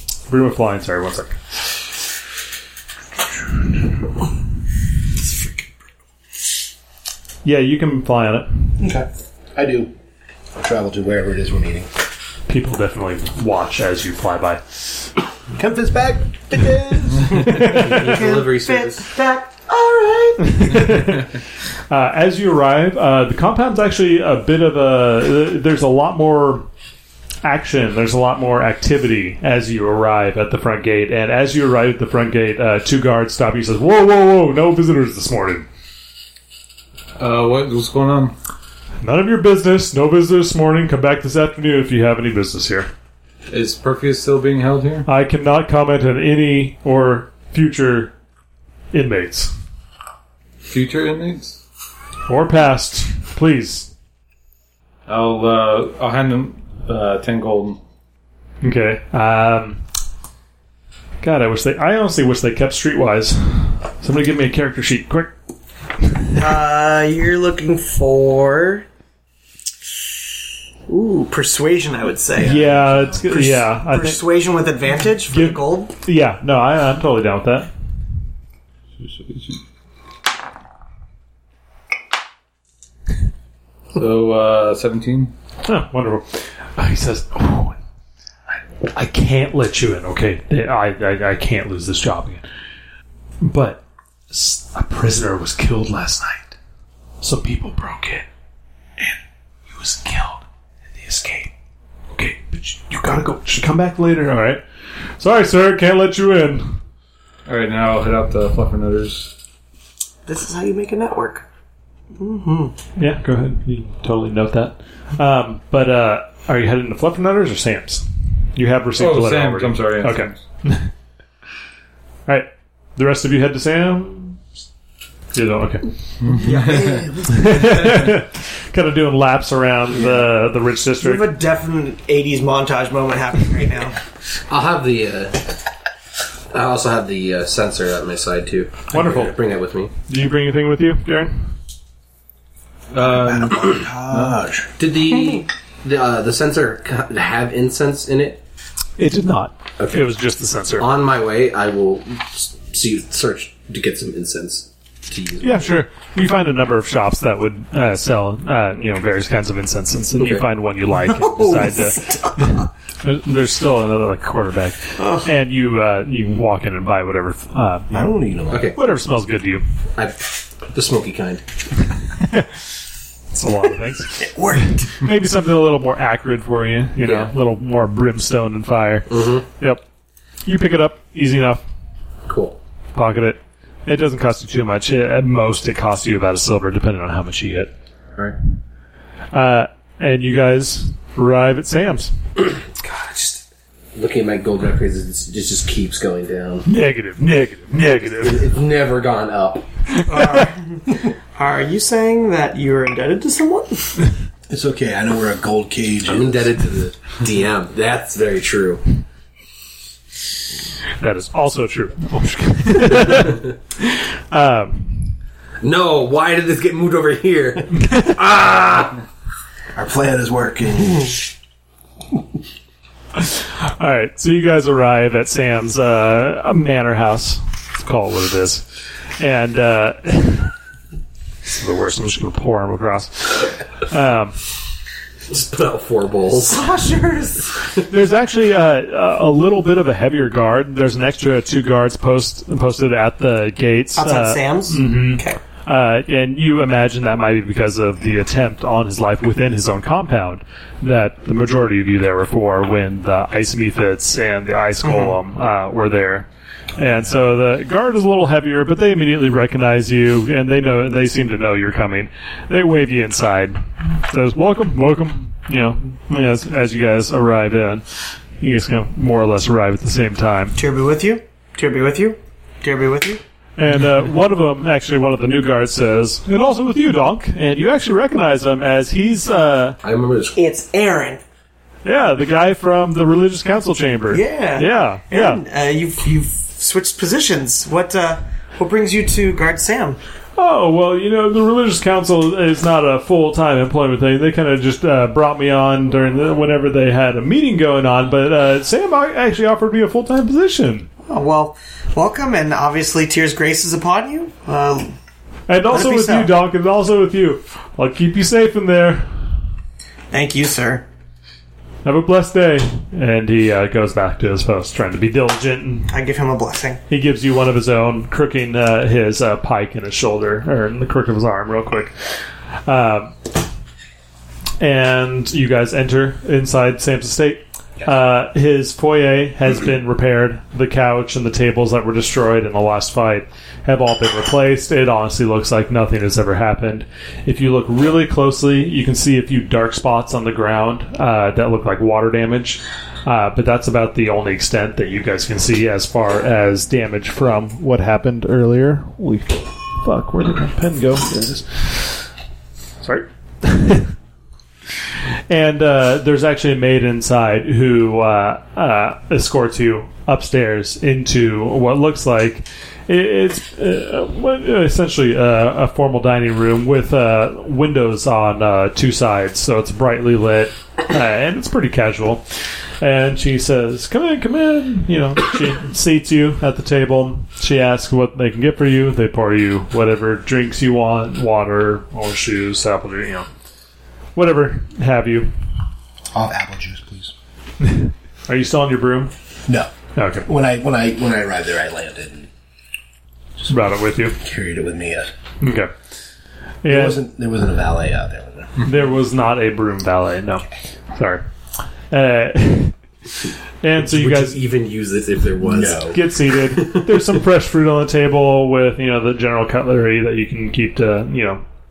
Broom of Flying, sorry, one sec. Yeah, you can fly on it. Okay. I do. Travel to wherever it is we're meeting. People definitely watch as you fly by. Kempfist back. Bitches. Delivery service. Back. All right. Uh, as you arrive, uh, the compound's actually a bit of a. There's a lot more action. There's a lot more activity as you arrive at the front gate. And as you arrive at the front gate, uh, two guards stop you. and Says, "Whoa, whoa, whoa! No visitors this morning. Uh, what, what's going on? None of your business. No visitors this morning. Come back this afternoon if you have any business here. Is Perfius still being held here? I cannot comment on any or future inmates Future inmates? or past. Please. I'll uh, I'll hand him uh, ten gold. Okay. Um, God, I wish they. I honestly wish they kept Streetwise. Somebody give me a character sheet, quick. Uh, you're looking for. Ooh, persuasion. I would say. Yeah, it's good. yeah. I think. Persuasion with advantage for Give- gold. Yeah, no, I, I'm totally down with that. So uh, seventeen. Oh, wonderful. Uh, he says, oh, I, I can't let you in, okay? I, I, I can't lose this job again. But s- a prisoner was killed last night. Some people broke in, and he was killed in the escape. Okay, but you, you gotta go. Should come back later, alright? Sorry, sir, can't let you in. All right, now I'll hit up the fluffernutters. This is how you make a network. Yeah, go ahead. You totally note that. Um, but uh, are you heading to Fluffernutters or Sam's? You have received the Oh, letter Sam's. already. I'm sorry. yeah, Okay. Sam's. All right. The rest of you head to Sam. You don't. Okay. kind of doing laps around the the rich We have district. a definite '80s montage moment happening right now. I'll have the. Uh, I also have the uh, sensor at my side too. Wonderful. Bring that with me. Do you bring anything with you, Darren? Um, Gosh. Did the the, uh, the sensor c- have incense in it? It did not. Okay. Uh, It was just the sensor. On my way, I will s- see search to get some incense to use. Yeah, sure. You find a number of shops that would uh, sell, uh, you know, various kinds of incenses, and you Okay. find one you like and decide to. There- There's still another like quarterback, and you uh, you walk in and buy whatever uh, I don't need them. Okay, whatever smells good to you. I, the smoky kind. It's a lot of things. It worked. Maybe something a little more acrid for you. You know, Yeah. a little more brimstone and fire. Mm-hmm. Yep. You pick it up easy enough. Cool. Pocket it. It doesn't cost you too much. It- at most, it costs you about a silver, depending on how much you get. All right. Uh, and you guys arrive at Sam's. God, I just looking at my gold records, it's- it just keeps going down. Negative, negative, negative. It's never gone up. Are you saying that you're indebted to someone? It's okay. I know where a gold cage I'm is. indebted to the DM. That's very true. That is also true. No, why did this get moved over here? Our plan is working. All right, so you guys arrive at Sam's uh, a manor house. Let's call it what it is. And uh, this is the worst. I'm just going to pour him across. Just put out four bowls. Ushers. There's actually uh, a, a little bit of a heavier guard. There's an extra two guards post, posted at the gates. Outside uh, Sam's. Okay. Uh, and you imagine that might be because of the attempt on his life within his own compound that the majority of you there were for when the ice mephits and the ice golem uh, were there. And so the guard is a little heavier, but they immediately recognize you, and they know they seem to know you're coming. They wave you inside. Says, "Welcome, welcome." You know, as, as you guys arrive in, you guys kind of more or less arrive at the same time. Dare be with you. Dare be with you. Dare be with you. And uh, one of them, actually, one of the new guards says, and also with you, Donk. And you actually recognize him as he's, uh, I remember this. It's Aaron. yeah, the guy from the religious council chamber. Yeah. Yeah. Yeah. Aaron, uh, you've you've switched positions. What uh, what brings you to guard Sam? oh, well, you know, the religious council is not a full time employment thing. They kind of just uh, brought me on during the, whenever they had a meeting going on, but uh, Sam a- actually offered me a full time position. Oh, well, welcome, and obviously, Tears Grace is upon you. Uh, And also be with so. you, Doc, and also with you. I'll keep you safe in there. thank you, sir. Have a blessed day. And he uh, goes back to his post, trying to be diligent. And I give him a blessing. he gives you one of his own, crooking uh, his uh, pike in his shoulder, or in the crook of his arm, real quick. Um, and you guys enter inside Sam's estate. Uh, his foyer has been repaired. The couch and the tables that were destroyed in the last fight have all been replaced. It honestly looks like nothing has ever happened. If you look really closely, you can see a few dark spots on the ground uh, that look like water damage. Uh, but that's about the only extent that you guys can see as far as damage from what happened earlier. Holy fuck, where did my pen go? There it is. Sorry. And uh, there's actually a maid inside who uh, uh, escorts you upstairs into what looks like i- it's uh, what- essentially uh, a, a formal dining room with uh, windows on uh, two sides, so it's brightly lit uh, and it's pretty casual. And she says, "Come in, come in." You know, she seats you at the table. She asks what they can get for you. They pour you whatever drinks you want, water or shoes, apple juice, you know whatever have you. Off apple juice, please. Are you still on your broom? No. Okay, When I when I when I arrived there, I landed and just brought it with you. carried it with me. Uh, Okay. there Yeah, wasn't there wasn't a valet out there. Was there? there was not a broom valet. No, sorry. Uh, and so you Would guys you even use this if there was? No. get seated. There's some fresh fruit on the table with you know the general cutlery that you can keep to you know